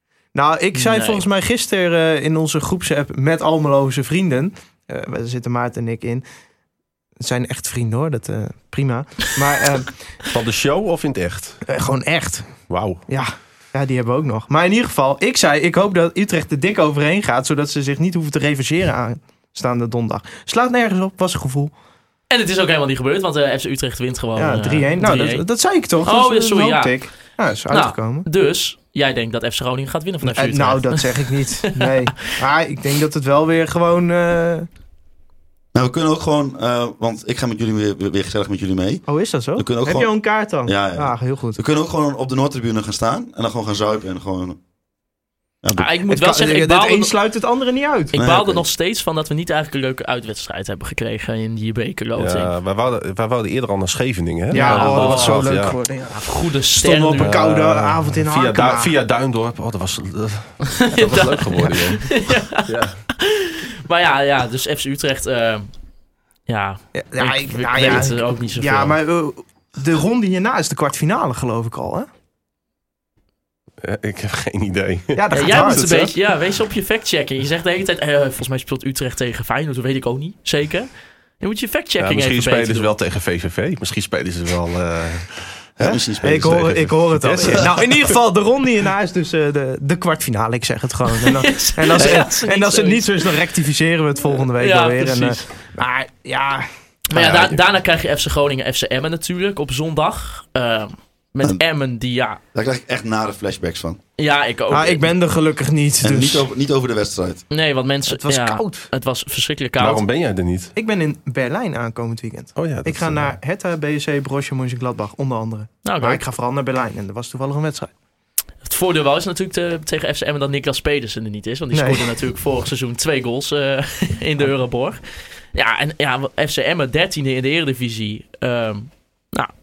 Nou, ik zei Nee. volgens mij gisteren eh, in onze groepsapp met Almeloze vrienden. eh daar zitten Maarten en ik in. Het zijn echt vrienden hoor, dat eh, prima. Maar eh, Van de show of in het echt? eh, gewoon echt. Wauw. Oh, Ja. ja, die hebben we ook nog. Maar in ieder geval, ik zei, ik hoop dat Utrecht er dik overheen gaat. Zodat ze zich niet hoeven te reverseren aanstaande donderdag. Slaat nergens op, was een gevoel. En het is ook helemaal niet gebeurd, want eh, FC Utrecht wint gewoon. ja, eh, 3-1. nou, 3-1. dat, dat zei ik toch? Oh, Dat- ja, dat sorry, hoopte ja. ik. Ja, dat is Nou, uitgekomen. Dus jij denkt dat FC Groningen gaat winnen van FC Eh, Utrecht? nou, dat zeg ik niet. Nee. Maar ik denk dat het wel weer gewoon... eh, Nou, we kunnen ook gewoon, eh, want ik ga met jullie weer, weer gezellig met jullie mee. Oh, is dat zo? We Heb kunnen ook je gewoon, al een kaart dan? Ja, ja. Ah, heel goed. we kunnen ook gewoon op de Noordtribune gaan staan en dan gewoon gaan zuipen en gewoon. Ja, Ah, ik moet Het wel kan- zeggen, ik het baal, een er, sluit het andere niet uit. ik Nee, baal oké. er nog steeds van dat we niet eigenlijk een leuke uitwedstrijd hebben gekregen in die bekerloting. Ja, wij, wouden, wij wouden eerder al naar Scheveningen. Hè? Ja, Maar oh, dat was was zo gehad, leuk ja. geworden. Ja. Goede ster Stonden we op nu. een koude Eh, avond in Via, Harkema. Du- via Duindorp. Oh, dat was, dat, dat was leuk geworden. joh. Maar ja, ja, dus FC Utrecht, eh, ja, Ja, ik, ja, ik- ik nou weet ja, het ook niet zoveel. ja, maar eh, de ronde hierna is de kwartfinale geloof ik al, hè? Eh, Ik heb geen idee. Ja, dat Ja, gaat Eh, jij hard. moet een hè? beetje, ja, wees op je fact-checking. Je zegt de hele tijd, eh, volgens mij speelt Utrecht tegen Feyenoord, dat weet ik ook niet, zeker. Je moet je Ja, fact-checking misschien even spelen beter ze doen. Nou, wel tegen VVV. Misschien spelen ze wel. eh, Hè? Misschien spelen Ik ze hoor, tegen ik hoor het al. Vitesse. Nou, in ieder geval, de ronde hierna is dus eh, de, de kwartfinale. Ik zeg het gewoon. En, dan, en als, Ja, als ze en niet als het zo niet zo is, dan rectificeren we het volgende week Ja, alweer. En, eh, precies. maar ja, Maar ja, Nou ja, da- daarna krijg je FC Groningen, FC Emmen natuurlijk op zondag. Eh, Hm. met Emmen die, ja, Daar krijg ik echt nare flashbacks van. ja, ik ook. nou, ik ben er gelukkig niet. En Dus. niet, over, niet over de wedstrijd. Nee, want mensen... het was ja, koud. Het was verschrikkelijk koud. Waarom ben jij er niet? Ik ben in Berlijn aankomend weekend. Oh ja, dat, Ik ga eh, naar Hertha, BSC, Borussia Mönchengladbach, onder andere. Nou, Maar leuk. ik ga vooral naar Berlijn. En er was toevallig een wedstrijd. Het voordeel wel is natuurlijk te- tegen FC Emmen dat Niklas Pedersen er niet is. Want die Nee. scoorde natuurlijk vorig seizoen twee goals eh, in de Euroborg. Ja, en ja, FC Emmen 13e in de Eredivisie. Ehm, Ja,